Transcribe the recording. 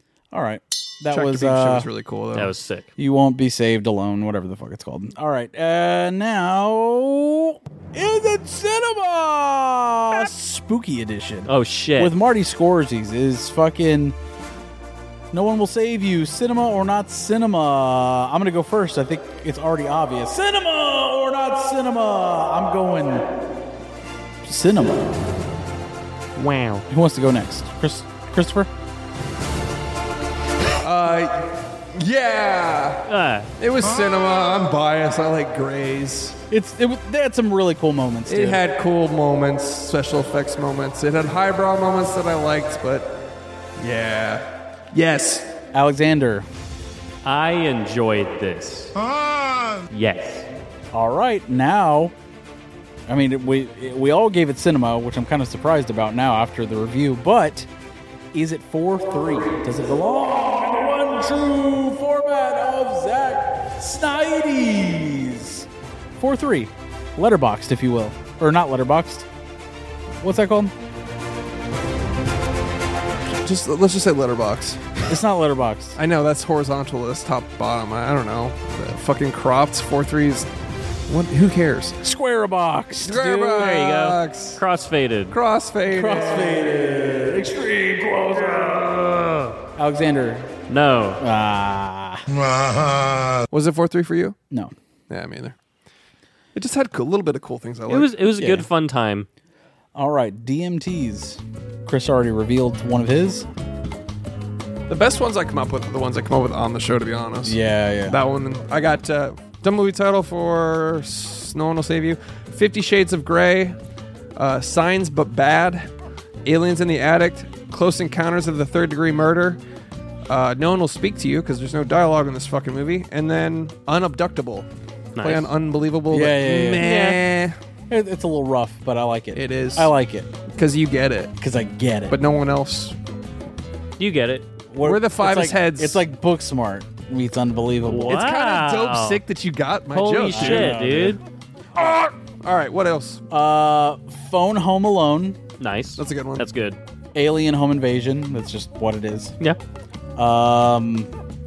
All right, that Tractor was Beach show uh, was really cool though. That was sick. you won't be saved alone, whatever the fuck it's called. All right, uh, now is it cinema spooky edition? Oh shit! with Marty Scorsese is fucking. No one will save you, cinema or not cinema. I'm gonna go first. I think it's already obvious. Cinema or not cinema. I'm going cinema. wow. Who wants to go next? Chris, Christopher. yeah. Uh, It was cinema. I'm biased. I like Greys. It's it. was- They had some really cool moments. It dude. had cool moments, special effects moments. It had highbrow moments that I liked, but yeah. Yes. Alexander. I enjoyed this. Ah. Yes. All right, now. I mean, we we all gave it cinema, which I'm kind of surprised about now after the review. But is it four three? Does it belong in the one true format of Zack Snyder's four three, letterboxed, if you will, or not letterboxed? What's that called? Just let's just say letterbox. It's not letterboxed. I know that's horizontal. That's top bottom. I, I don't know. The fucking cropped four threes. What? Who cares? Square box. There There you go. Crossfaded. Crossfade. Crossfaded. Extreme closer. Alexander. no. Ah. was it four three for you? no. Yeah, me either. It just had a little bit of cool things. I It liked. was it was a Yeah. good fun time. All right, DMTs. Chris already revealed one of his. the best ones I come up with. are The ones I come up with on the show, to be honest. Yeah, yeah. That one, I got uh, dumb movie title for S- No One Will Save You, Fifty Shades of Grey, uh, Signs But Bad, Aliens in the Attic, Close Encounters of the Third Degree Murder. Uh, no one will speak to you because there's no dialogue in this fucking movie, and then Unabductible. Play on Nice. unbelievable. Yeah, yeah, yeah. It- it's a little rough, but I like it. It is. I like it Because you get it, because I get it. but no one else. You get it. We're- we're the it's five's like- heads. It's like book smart meets unbelievable. What? It's kind of Wow. dope sick that you got my Holy joke. dude. shit, dude. All right, what else? Uh, phone Home Alone, Nice. That's a good one. That's good. Alien Home Invasion. That's just what it is. Yeah. Um,